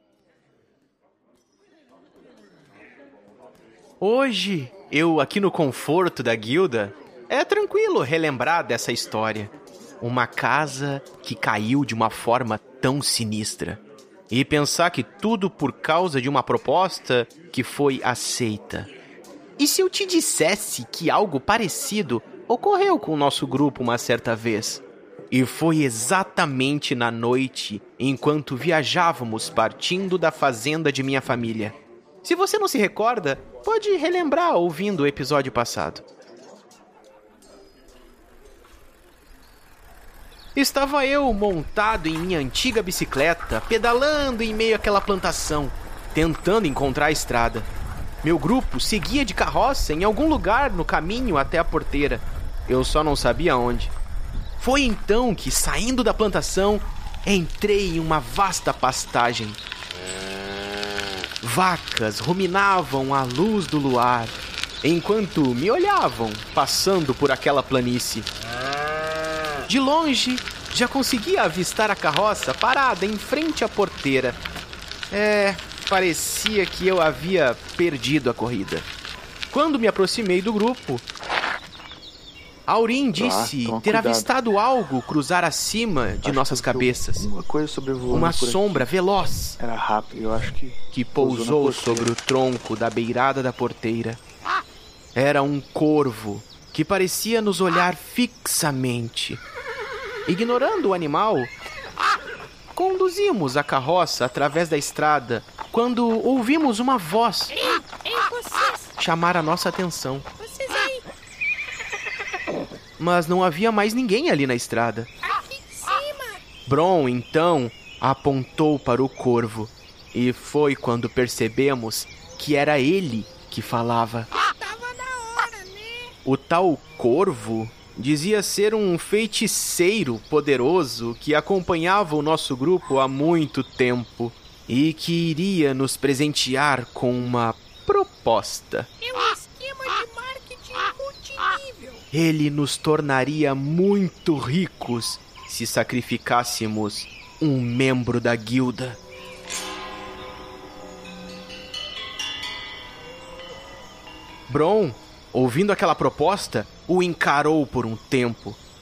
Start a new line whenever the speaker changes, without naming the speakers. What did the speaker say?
Hoje, eu aqui no conforto da guilda, é tranquilo relembrar dessa história. Uma casa que caiu de uma forma tão sinistra. E pensar que tudo por causa de uma proposta que foi aceita. E se eu te dissesse que algo parecido ocorreu com o nosso grupo uma certa vez? E foi exatamente na noite, enquanto viajávamos partindo da fazenda de minha família. Se você não se recorda, pode relembrar ouvindo o episódio passado. Estava eu montado em minha antiga bicicleta, pedalando em meio àquela plantação, tentando encontrar a estrada. Meu grupo seguia de carroça em algum lugar no caminho até a porteira. Eu só não sabia onde. Foi então que, saindo da plantação, entrei em uma vasta pastagem. Vacas ruminavam à luz do luar, enquanto me olhavam passando por aquela planície. De longe, já conseguia avistar a carroça parada em frente à porteira. É, parecia que eu havia perdido a corrida. Quando me aproximei do grupo, Aurim disse
Ah, toma
ter
cuidado.
avistado algo cruzar acima de nossas cabeças.
Uma coisa sobrevoando.
Uma
por aqui.
sombra veloz
Era rápido, eu acho que.
que
Pousou
pousou
na porteira.
sobre o tronco da beirada da porteira. Era um corvo que parecia nos olhar fixamente. Ignorando o animal, conduzimos a carroça através da estrada quando ouvimos uma voz
vocês,
chamar a nossa atenção.
vocês aí,
Mas não havia mais ninguém ali na estrada.
aqui em cima.
Bron então apontou para o corvo e foi quando percebemos que era ele que falava.
né?
O tal corvo dizia ser um feiticeiro poderoso que acompanhava o nosso grupo há muito tempo e que iria nos presentear com uma proposta.
É um esquema de marketing multinível.
Ele nos tornaria muito ricos se sacrificássemos um membro da guilda. Bron, ouvindo aquela proposta, o encarou por um tempo